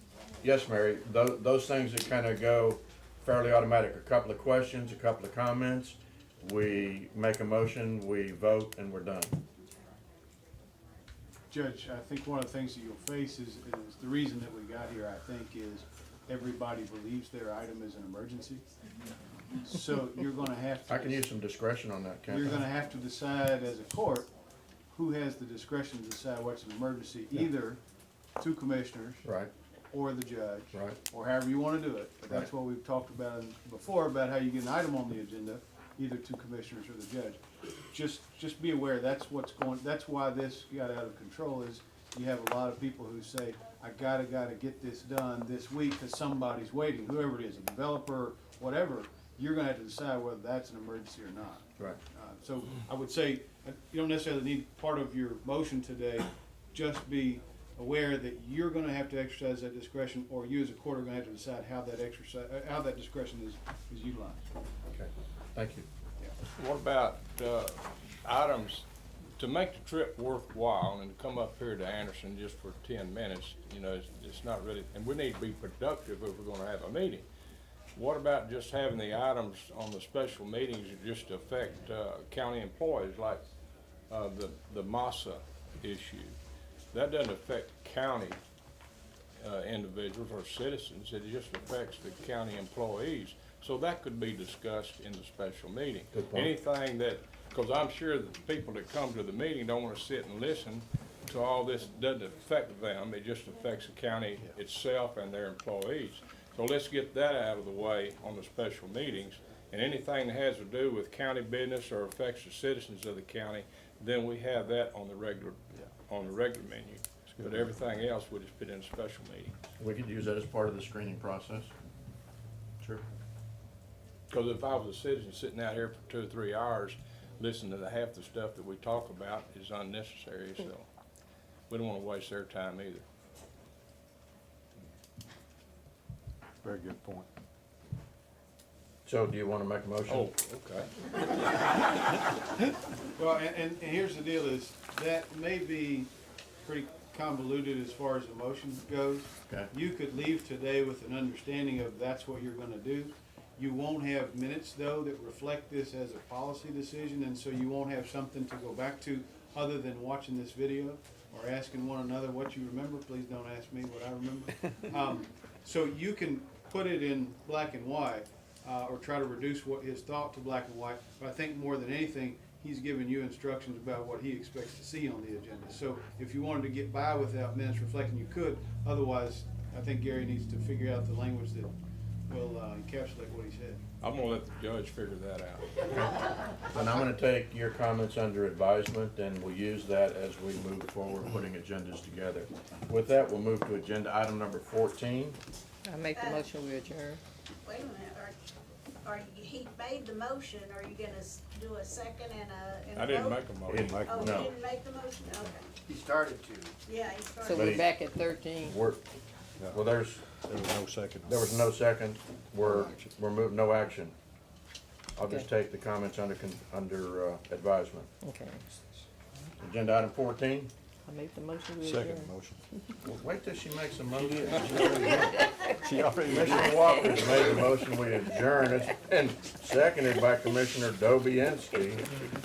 yes, Mary, those, those things that kind of go fairly automatic, a couple of questions, a couple of comments, we make a motion, we vote, and we're done. Judge, I think one of the things that you'll face is, is the reason that we got here, I think, is everybody believes their item is an emergency. So you're gonna have to. I can use some discretion on that, You're can't gonna I? have to decide as a court, who has the discretion to decide what's an emergency, either two commissioners Right, or the judge. Right. Or however you wanna do it. But that's Right. what we've talked about in- before, about how you get an item on the agenda, either two commissioners or the judge. Just, just be aware, that's what's going, that's why this got out of control, is you have a lot of people who say, I gotta, gotta get this done this week, cause somebody's waiting, whoever it is, a developer, whatever. You're gonna have to decide whether that's an emergency or not. right. Uh, So I would say, uh, you don't necessarily need part of your motion today, just be aware that you're gonna have to exercise that discretion, or you as a court are gonna have to decide how that exercise, uh, how that discretion is, is utilized. Okay, thank you. What about, uh, items, to make the trip worthwhile and to come up here to Anderson just for ten minutes, you know, it's, it's not really, and we need to be productive if we're gonna have a meeting. What about just having the items on the special meetings that just affect, uh, county employees, like, uh, the, the massa issue? That doesn't affect county, uh, individuals or citizens, it just affects the county employees. So that could be discussed in the special meeting. Good point. Anything that, because I'm sure that the people that come to the meeting don't want to sit and listen to all this, doesn't affect them, it just affects the county itself and their employees. So let's get that out of the way on the special meetings, and anything that has to do with county business or affects the citizens of the county, then we have that on the regular, on the regular menu. But everything else, we just put in a special meeting. We could use that as part of the screening process. Sure. Because if I was a citizen sitting out here for two or three hours, listening to the half the stuff that we talk about is unnecessary, so we don't want to waste their time either. Very good point. So do you want to make a motion? Oh, okay. Well, and, and, and here's the deal is, that may be pretty convoluted as far as the motion goes. Okay. You could leave today with an understanding of that's what you're gonna do. You won't have minutes though that reflect this as a policy decision, and so you won't have something to go back to other than watching this video or asking one another what you remember. Please don't ask me what I remember. Um, so you can put it in black and white, uh, or try to reduce what his thought to black and white. But I think more than anything, he's giving you instructions about what he expects to see on the agenda. So if you wanted to get by without minutes reflecting, you could. Otherwise, I think Gary needs to figure out the language that will uh, encapsulate what he said. I'm gonna let the judge figure that out. And I'm gonna take your comments under advisement, and we'll use that as we move forward, putting agendas together. With that, we'll move to agenda item number fourteen. I make the motion we adjourn. Wait a minute, are, are, you- he made the motion, are you gonna s- do a second and a, and a I didn't vote? make a motion. It- Oh, you No. didn't make the motion, okay, He started to. yeah, he So started. But we're he- back at thirteen. We're, well, there's, There was no second. there was no second, we're, we're moving, no action. I'll just take the comments under, con- under uh, advisement. Okay. Agenda item fourteen, I make the motion we adjourn. Second motion. Well, wait till she makes a motion. She already Commissioner Walker's made the motion, we adjourn, it's been seconded by Commissioner Dobianski.